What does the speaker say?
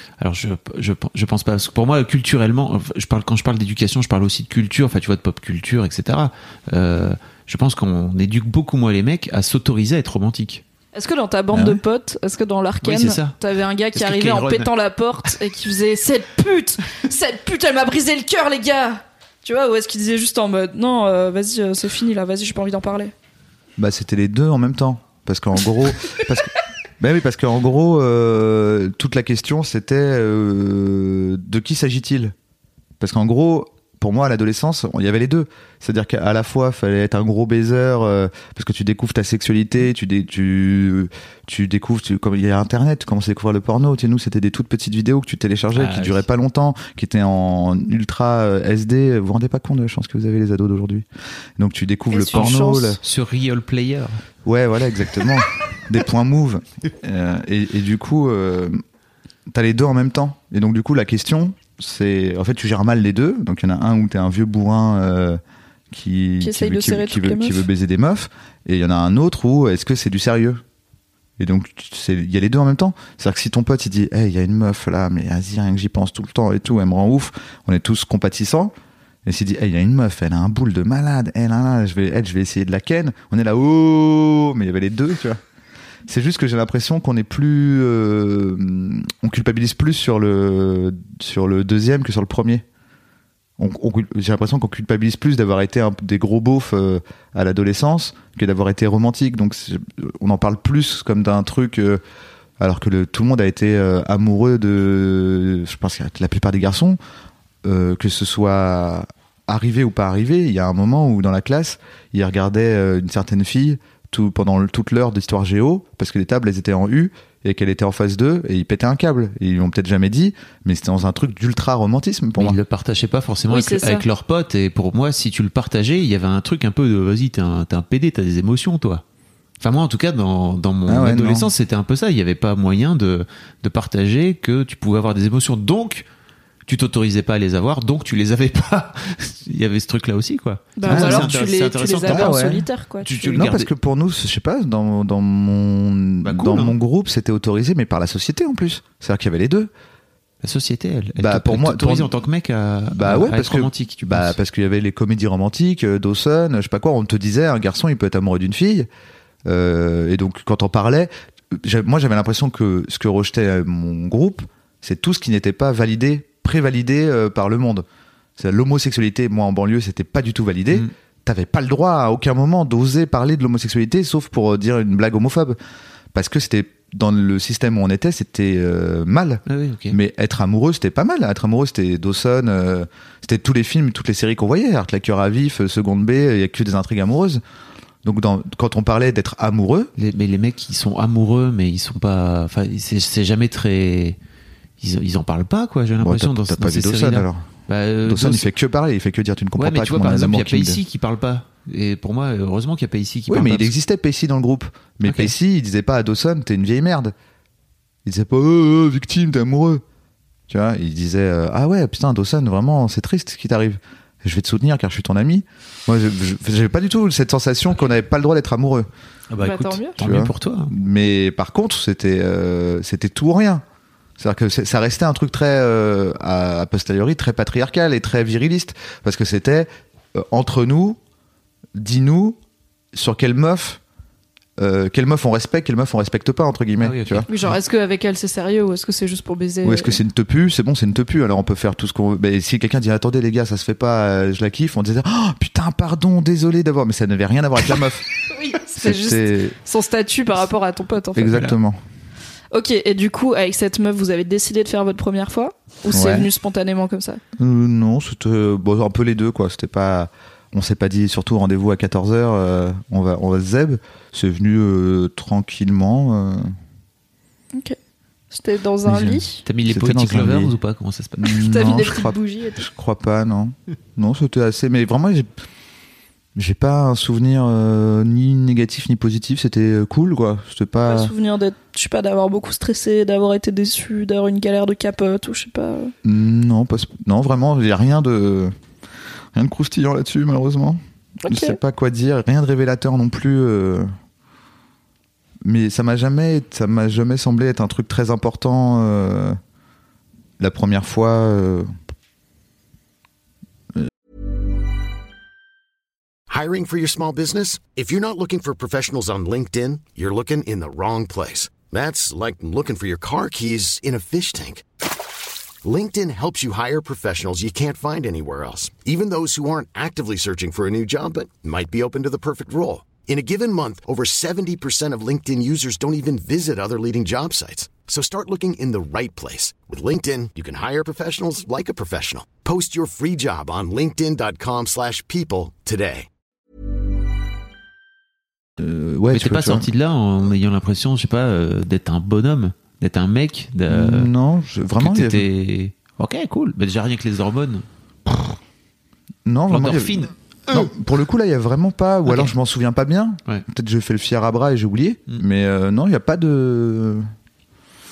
Alors je, je je pense pas parce que pour moi culturellement, je parle quand je parle d'éducation, je parle aussi de culture, enfin tu vois de pop culture, etc. Euh, je pense qu'on éduque beaucoup moins les mecs à s'autoriser à être romantique. Est-ce que dans ta bande Ah de potes, est-ce que dans l'arcane, Oui, t'avais un gars qui arrivait en pétant la porte et qui faisait cette pute, cette pute, elle m'a brisé le cœur, les gars. Tu vois, ou est-ce qu'il disait juste en mode non, euh, vas-y, euh, c'est fini là, vas-y, j'ai pas envie d'en parler. Bah, c'était les deux en même temps. Parce qu'en gros, parce que, bah oui, parce qu'en gros, euh, toute la question c'était euh, de qui s'agit-il? Parce qu'en gros, pour moi, à l'adolescence, il y avait les deux. C'est-à-dire qu'à la fois, fallait être un gros baiser euh, parce que tu découvres ta sexualité, tu, dé- tu, tu découvres, tu, comme il y a Internet, tu commences à découvrir le porno. Tu sais, nous, c'était des toutes petites vidéos que tu téléchargeais, Ah qui oui. duraient pas longtemps, qui étaient en ultra euh, SD. Vous vous rendez pas compte de la chance que vous avez les ados d'aujourd'hui Donc tu découvres Et le porno, chance. le- Sur Real Player. Ouais, voilà, exactement. des points move. Euh, et, et du coup, euh, t'as les deux en même temps. Et donc, du coup, la question, c'est. En fait, tu gères mal les deux. Donc, il y en a un où t'es un vieux bourrin euh, qui, Qui essaye veut, qui, veut, qui veut baiser des meufs. Et il y en a un autre où est-ce que c'est du sérieux? Et donc, il y a les deux en même temps. C'est-à-dire que si ton pote, il dit, hey, il y a une meuf là, mais vas-y, rien que j'y pense tout le temps et tout, elle me rend ouf, on est tous compatissants. Et s'il dit, hey, il y a une meuf, elle a un boule de malade, elle, là, là, je vais, elle, je vais essayer de la ken. On est là, oh, mais il y avait les deux, tu vois. C'est juste que j'ai l'impression qu'on est plus, euh, on culpabilise plus sur le, sur le deuxième que sur le premier. J'ai l'impression qu'on culpabilise plus d'avoir été un- des gros beaufs euh, à l'adolescence que d'avoir été romantique. Donc on en parle plus comme d'un truc, euh, alors que tout le monde a été amoureux de, je pense que la plupart des garçons, que ce soit arrivé ou pas arrivé, il y a un moment où dans la classe, ils regardaient euh, une certaine fille tout, pendant le- toute l'heure d'histoire géo, parce que les tables elles étaient en U et qu'elle était en face d'eux, et ils pétaient un câble. Ils l'ont peut-être jamais dit, mais c'était dans un truc d'ultra romantisme pour Mais moi. ils le partageaient pas forcément Oui, avec, leurs potes. Et pour moi, si tu le partageais, il y avait un truc un peu de vas-y, t'es un, t'es un PD, t'as des émotions, toi. Enfin, moi, en tout cas, dans, dans mon Ah ouais, adolescence, c'était un peu ça. Il n'y avait pas moyen de, de partager que tu pouvais avoir des émotions. Donc, tu t'autorisais pas à les avoir, donc tu les avais pas. il y avait ce truc-là aussi, quoi. Bah, Ah, ou alors tu les, tu intéressant les avais en Ah ouais. solitaire, quoi. Tu- Tu- tu le Non, gardais. parce que pour nous, je sais pas, dans, dans mon, Bah, cool, dans hein. mon groupe, c'était autorisé, mais par la société en plus. C'est-à-dire qu'il y avait les deux. La société, elle, elle Bah, pour moi- pour- en tant que mec à, Bah à- ouais, à parce être que- romantique, tu Bah, penses. parce qu'il y avait les comédies romantiques, euh, Dawson, je sais pas quoi, on te disait, un garçon, il peut être amoureux d'une fille. Euh, et donc, quand on parlait, moi, j'avais l'impression que ce que rejetait euh, mon groupe, c'est tout ce qui n'était pas validé, prévalidé euh, par le monde. L'homosexualité, moi, en banlieue, c'était pas du tout validé. Mm. T'avais pas le droit à aucun moment d'oser parler de l'homosexualité, sauf pour euh, dire une blague homophobe. Parce que c'était, dans le système où on était, c'était euh, mal. Ah oui. Mais être amoureux, c'était pas mal. Être amoureux, c'était Dawson, euh, c'était tous les films, toutes les séries qu'on voyait. Art, la cœur à vif, Seconde B, il y a que des intrigues amoureuses. Donc, dans, quand on parlait d'être amoureux, Les- mais les mecs qui sont amoureux, mais ils sont pas. Enfin, c'est jamais très. Ils, ils en parlent pas, quoi. J'ai bon, l'impression t'as dans, t'as dans pas ces vu Dawson séries-là. alors. Bah, euh, Dawson, il fait que parler, il fait que dire tu ne comprends Ouais, mais pas tu vois, par exemple, il y a Pacey qui parle pas. Et pour moi, heureusement qu'il y a Pacey qui Oui, parle mais pas. il existait Pacey dans le groupe. Mais Ok. Pacey, il disait pas à Dawson, t'es une vieille merde. Il disait pas, oh, oh, victime, t'es amoureux. Tu vois, il disait euh, ah ouais putain Dawson vraiment c'est triste ce qui t'arrive. Je vais te soutenir car je suis ton ami. Moi, j'avais pas du tout cette sensation qu'on n'avait pas le droit d'être amoureux. Ah bah, Bah, écoute, tant mieux. tant mieux pour toi. hein. Mais par contre, c'était euh, c'était tout ou rien. C'est-à-dire que ça restait un truc très euh, à, a posteriori très patriarcal et très viriliste parce que c'était euh, entre nous, dis-nous sur quelle meuf euh, quelle meuf on respecte, quelle meuf on respecte pas entre guillemets, Ah oui, tu vois. Oui, genre, est-ce qu'avec elle c'est sérieux ou est-ce que c'est juste pour baiser Ou est-ce que c'est une tepu C'est bon, c'est une tepu. Alors on peut faire tout ce qu'on. Mais si quelqu'un dit attendez les gars, ça se fait pas, euh, je la kiffe, on disait oh putain pardon, désolé d'avoir. Mais ça n'avait rien à voir avec la meuf. Oui, c'est juste son statut par rapport à ton pote en fait. exactement. Ok, et du coup, avec cette meuf, vous avez décidé de faire votre première fois Ou c'est Ouais. venu spontanément comme ça Euh, non, c'était bon, un peu les deux quoi. C'était pas. On s'est pas dit surtout rendez-vous à 14h, on va on va se zeb. C'est venu euh, tranquillement. euh. Ok. C'était dans un lit T'as mis les Poetic Lovers ou pas? Comment ça se passe? T'as mis Non, des je petites crois, bougies et tout je crois pas, non. Non, c'était assez. Mais vraiment, j'ai pas un souvenir euh, ni négatif ni positif. C'était euh, cool quoi. C'était Pas pas. souvenir d'être, je sais pas, d'avoir beaucoup stressé, d'avoir été déçu, d'avoir une galère de capote ou je sais pas. Non, pas, non, vraiment, il y a rien de rien de croustillant là-dessus, malheureusement. Ok. Je sais pas quoi dire, rien de révélateur non plus. euh. Mais ça m'a jamais, ça m'a jamais semblé être un truc très important. euh, La première fois, Hiring for your small business? If you're not looking for professionals on LinkedIn, you're looking in the wrong place. That's like looking for your car keys in a fish tank. LinkedIn helps you hire professionals you can't find anywhere else, even those who aren't actively searching for a new job but might be open to the perfect role. In a given month, over 70% of LinkedIn users don't even visit other leading job sites. So start looking in the right place. With LinkedIn, you can hire professionals like a professional. Post your free job on linkedin.com/people slash people today. Euh, ouais, Mais t'es pas sorti de là en ayant l'impression, je sais pas, euh, d'être un bonhomme, d'être un mec. Non, je, vraiment, que avait-. Ok, cool. Bah, déjà rien que les hormones. non, vraiment, avait-. Non, pour le coup là, il y a vraiment pas. Ou alors je m'en souviens pas bien. Ouais. Peut-être j'ai fait le fier à bras et j'ai oublié. Mm. Mais euh, non, il y a pas de.